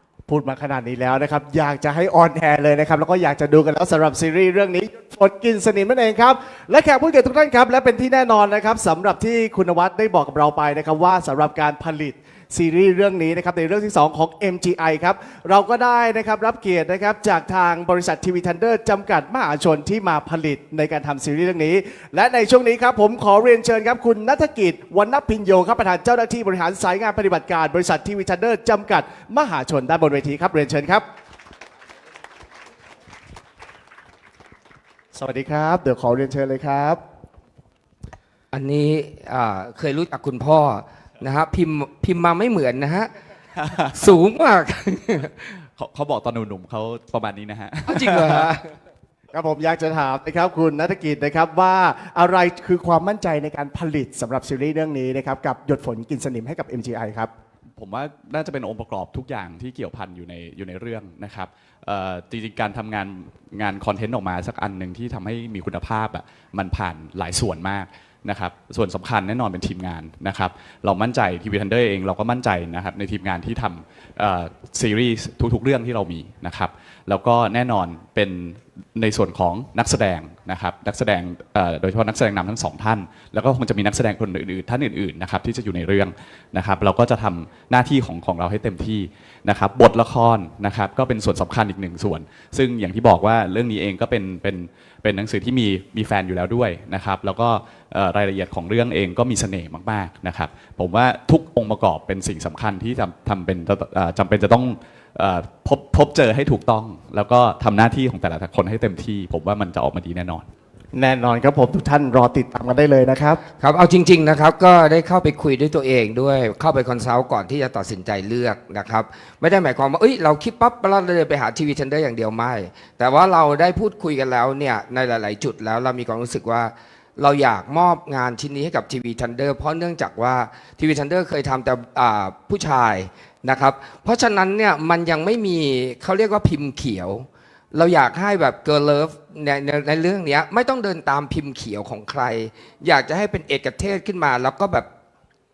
พูดมาขนาดนี้แล้วนะครับ อยากจะให้ออนแอร์เลยนะครับ แล้วก็อยากจะดูกันแล้วสำหรับซีรีส์เรื่องนี้ฟดกินสนิมนั่นเองครับ และแขกผู้เกียรติทุกท่านครับ และเป็นที่แน่นอนนะครับสำหรับที่คุณวัดได้บอกกับเราไปนะครับว่าสำหรับการผลิต ซีรีส์เรื่องนี้นะครับในเรื่องที่ 2 ของ MGI ครับเราก็ได้นะครับรับเกียรตินะครับจากทางบริษัททีวีทันเดอร์จำกัดมหาชนที่มาผลิตในการทำซีรีส์เรื่องนี้ และในช่วงนี้ครับผมขอเรียนเชิญครับคุณนัฐกิจวรรณพินโยครับประธานเจ้าหน้าที่บริหารสายงานปฏิบัติการบริษัททีวีทันเดอร์จำกัดมหาชนด้านบนเวทีครับเรียนเชิญครับ สวัสดีครับ เดี๋ยวขอเรียนเชิญเลยครับ อันนี้อ่าเคยรู้จักคุณพ่อ นะฮะพิมพ์พิมพ์มาไม่เหมือนนะฮะ สูงมาก เขาเขาบอกตอนหนุ่มๆเขาประมาณนี้นะฮะเอาจริงเหรอฮะ ครับผมอยากจะถามนะครับคุณนัฐกิจนะครับว่าอะไรคือความมั่นใจในการผลิตสำหรับซีรีส์เรื่องนี้นะครับกับหยดฝนกินสนิมให้กับ MGI ครับ ผมว่าน่าจะเป็นองค์ประกอบทุกอย่างที่เกี่ยวพันอยู่ในอยู่ในเรื่องนะครับเอ่อจริงๆการทำงานงานคอนเทนต์ออกมาสักอันหนึ่งที่ทำให้มีคุณภาพอะมันผ่านหลายส่วนมาก นะครับส่วนสำคัญแน่นอนเป็นทีมงานนะครับเรามั่นใจทีวีทันเดอร์เองเราก็มั่นใจนะครับในทีมงานที่ทำซีรีส์ทุกๆเรื่องที่เรามีนะครับ แล้วก็แน่นอนเป็นในส่วนของนักแสดงนะครับนักแสดงโดยเฉพาะนักแสดงนำทั้งสองท่าน แล้วก็คงจะมีนักแสดงคนอื่นๆท่านอื่นๆนะครับที่จะอยู่ในเรื่องนะครับเราก็จะทำหน้าที่ของของเราให้เต็มที่นะครับบทละครนะครับก็เป็นส่วนสำคัญอีกหนึ่งส่วน ซึ่งอย่างที่บอกว่าเรื่องนี้เองก็เป็นเป็นเป็นหนังสือที่มีมีแฟนอยู่แล้วด้วยนะครับแล้วก็รายละเอียดของเรื่องเองก็มีเสน่ห์มากๆนะครับผมว่าทุกองค์ประกอบเป็นสิ่งสำคัญที่ทำทำเป็นจำเป็นจะต้อง พบพบเจอให้ถูกต้อง แล้วก็ทำหน้าที่ของแต่ละคนให้เต็มที่ ผมว่ามันจะออกมาดีแน่นอน แน่นอนครับผมทุกท่านรอติดตามกันได้เลยนะครับ ครับ เอาจริง ๆ นะครับ ก็ได้เข้าไปคุยด้วยตัวเองด้วย เข้าไปคอนซัลท์ก่อนที่จะตัดสินใจเลือกนะครับ ไม่ได้หมายความว่า เอ้ย เราคิดปั๊บเราเลยไปหาทีวีเทนเดอร์อย่างเดียวไม่ แต่ว่าเราได้พูดคุยกันแล้วเนี่ย ในหลาย ๆ จุดแล้วเรามีความรู้สึกว่า เราอยากมอบงานชิ้นนี้ให้กับทีวีทันเดอร์เพราะเนื่องจากว่าทีวีทันเดอร์เคยทำแต่อ่าผู้ชายนะครับ เพราะฉะนั้นเนี่ยมันยังไม่มีเขาเรียกว่าพิมพ์เขียว เราอยากให้แบบเกิร์ลเลิฟในในในเรื่องเนี้ยไม่ต้องเดินตามพิมพ์เขียวของใคร อยากจะให้เป็นเอกเทศขึ้นมา แล้วก็แบบ